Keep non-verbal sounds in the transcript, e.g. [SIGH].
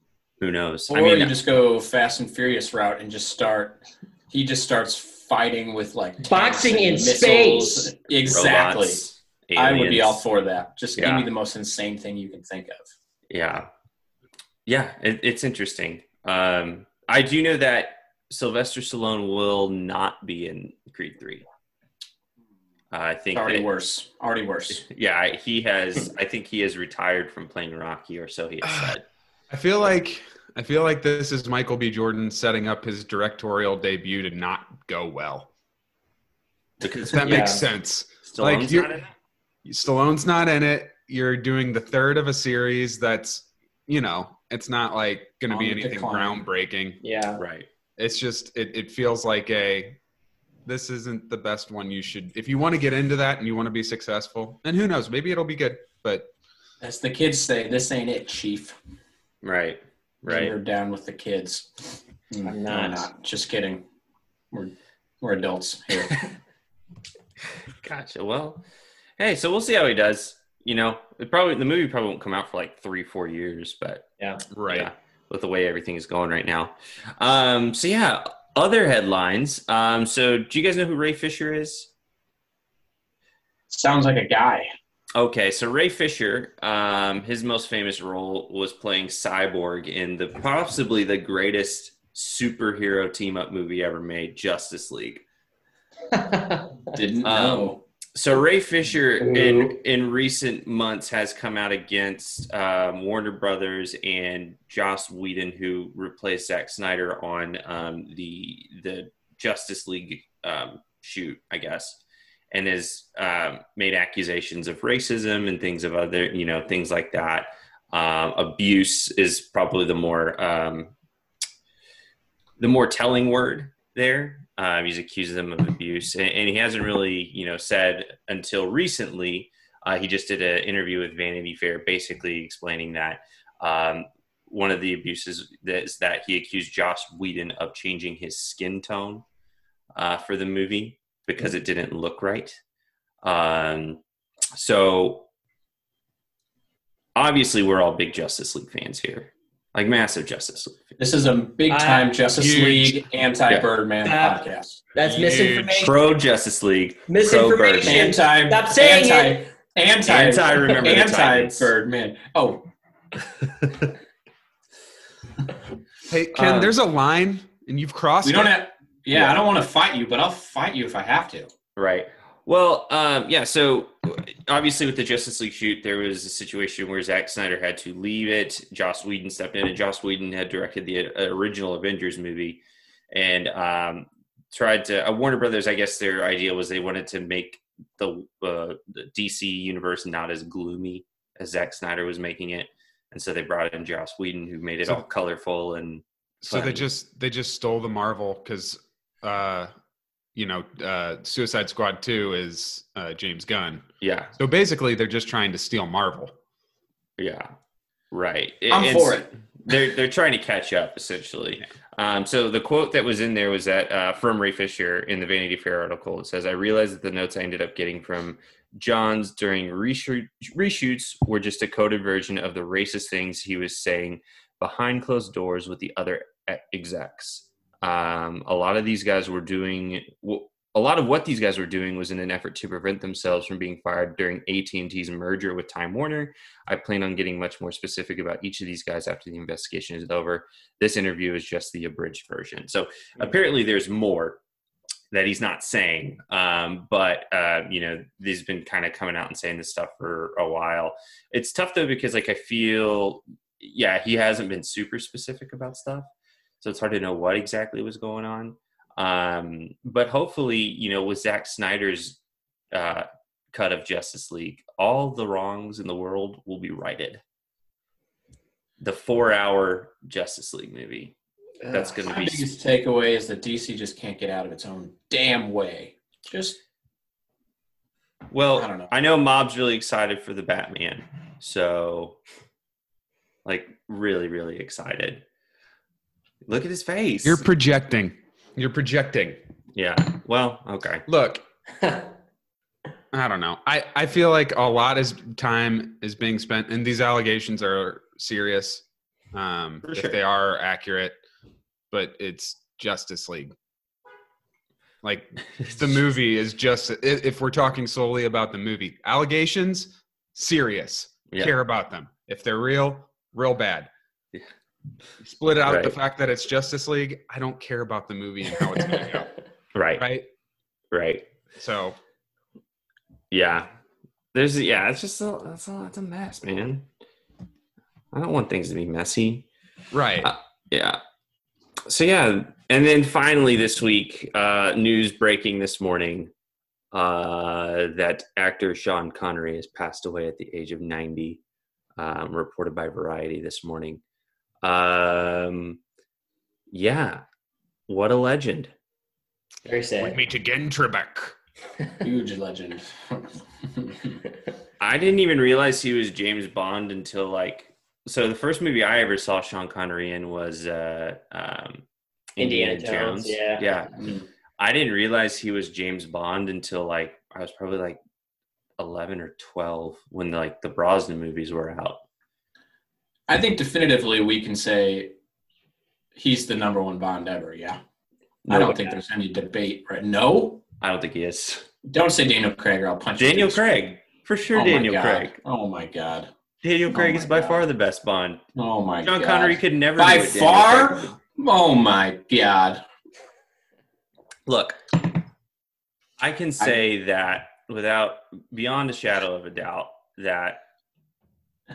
Who knows? Or I mean, you just go Fast and Furious route and just start. He just starts fighting with like tanks Boxing and in missiles. space. Exactly. robots, I would be aliens. all for that. Just give Yeah. me the most insane thing you can think of. Yeah, yeah, it, it's interesting. Um, I do know that Sylvester Stallone will not be in Creed Three. Uh, I think It's already that- worse. Already worse. Yeah, I- he has. I think he has retired from playing Rocky, or so he has said. I feel like I feel like this is Michael B. Jordan setting up his directorial debut to not go well. Because If that Yeah. makes sense. Stallone's you're- not in it? Stallone's not in it. You're doing the third of a series that's, you know, it's not like going to On be the anything decline. groundbreaking. Yeah. Right. It's just, it, it feels like a, this isn't the best one you should, if you want to get into that and you want to be successful, and who knows, maybe it'll be good, but As the kids say, this ain't it, Chief. Right. You're Right. down with the kids. Mm, I'm no, not. Just kidding. We're we're adults here. Gotcha. Well, hey, so we'll see how he does. You know, it probably the movie probably won't come out for like three, four years, but right. yeah, with the way everything is going right now. Um, so yeah, other headlines. Um, so do you guys know who Ray Fisher is? Sounds like a guy. Okay, so Ray Fisher, um, his most famous role was playing Cyborg in the possibly the greatest superhero team up movie ever made, Justice League. Didn't Um, know. So Ray Fisher in Hello. in recent months has come out against um, Warner Brothers and Joss Whedon, who replaced Zack Snyder on um, the the Justice League um, shoot, I guess, and has um, made accusations of racism and things of other you know things like that. Um, abuse is probably the more um, the more telling word there. Um, he's accused them of abuse, and, and he hasn't really, you know, said until recently. Uh, he just did an interview with Vanity Fair, basically explaining that um, one of the abuses that is that he accused Josh Whedon of changing his skin tone uh, for the movie because it didn't look right. Um, so obviously, we're all big Justice League fans here, like massive Justice League. Fans. This is a big time I- Justice Huge. League anti Birdman Yeah. podcast. [LAUGHS] That's Huge. misinformation. Pro Justice League. Misinformation. Anti. Stop saying anti, Anti. Anti remember the Anti Titans. Birdman. Oh, Hey, Ken, Um, there's a line and you've crossed Uh, we don't it. have. Yeah, I don't want to fight you, but I'll fight you if I have to. Right. Well, um, yeah. So obviously, with the Justice League shoot, there was a situation where Zack Snyder had to leave it. Joss Whedon stepped in, and Joss Whedon had directed the uh, original Avengers movie, and um, tried to. Uh, Warner Brothers, I guess, their idea was they wanted to make the, uh, the DC universe not as gloomy as Zack Snyder was making it, and so they brought in Joss Whedon, who made it So- all colorful and So they Fine. just they just stole the Marvel because uh, you know uh, Suicide Squad two is uh, James Gunn. yeah, So basically, they're just trying to steal Marvel. yeah, right. I'm And for so- it. they're they're trying to catch up essentially. Um, so the quote that was in there was that uh, from Ray Fisher in the Vanity Fair article. It says, "I realized that the notes I ended up getting from Johns during reshoot, reshoots were just a coded version of the racist things he was saying behind closed doors with the other e- execs. Um, a lot of these guys were doing." w a lot of what these guys were doing was in an effort to prevent themselves from being fired during AT&T's merger with Time Warner, I plan on getting much more specific about each of these guys after the investigation is over. This interview is just the abridged version. So apparently, there's more that he's not saying, um, but uh, you know, he's been kind of coming out and saying this stuff for a while. It's tough though because like I feel, yeah, he hasn't been super specific about stuff, so it's hard to know what exactly was going on. Um, but hopefully, you know, with Zack Snyder's uh, cut of Justice League, all the wrongs in the world will be righted. The four-hour Justice League movie. That's Ugh. going to My be [LAUGHS] biggest takeaway is that DC just can't get out of its own damn way. Just well. I don't know. I know Mob's really excited for the Batman, so Like really, really excited. Look at his face. You're projecting. You're projecting. yeah. Well, okay. Look, I don't know. I, I feel like a lot is time is being spent, and these allegations are serious, um, For if sure. they are accurate. But it's Justice League. [LAUGHS] Like the movie is just i- if we're talking solely about the movie allegations, serious. Yeah. Care about them if they're real, real bad. Split out the Right. fact that it's Justice League. I don't care about the movie and how it's going to [LAUGHS] go. Right. Right. Right. So Yeah. There's yeah, it's just a that's a it's a mess, man. I don't want things to be messy. right. Yeah. So yeah, and then finally this week, uh, news breaking this morning uh, that actor Sean Connery has passed away at the age of ninety, um, reported by Variety this morning. Um, yeah, what a legend! [LAUGHS] Very sad. meet again, [LAUGHS] Trebek. [LAUGHS] Huge legend. I didn't even realize he was James Bond until like so the first movie I ever saw Sean Connery in was uh, um, Indiana Jones, yeah. yeah, Mm. I didn't realize he was James Bond until like I was probably like eleven or twelve when like the Brosnan movies were out. I think definitively we can say he's the number one Bond ever. Yeah. I don't think there's any debate, right? No. I don't think he is Don't say Daniel Craig or I'll punch you Daniel through the- Craig for sure. Oh my Daniel God. Craig. Oh my god. Daniel Oh Craig my is by God. far the best Bond. Oh my John god. Connery could never By do what Daniel far? Craig did. Oh my god. Look, I can say that without beyond a shadow of a doubt that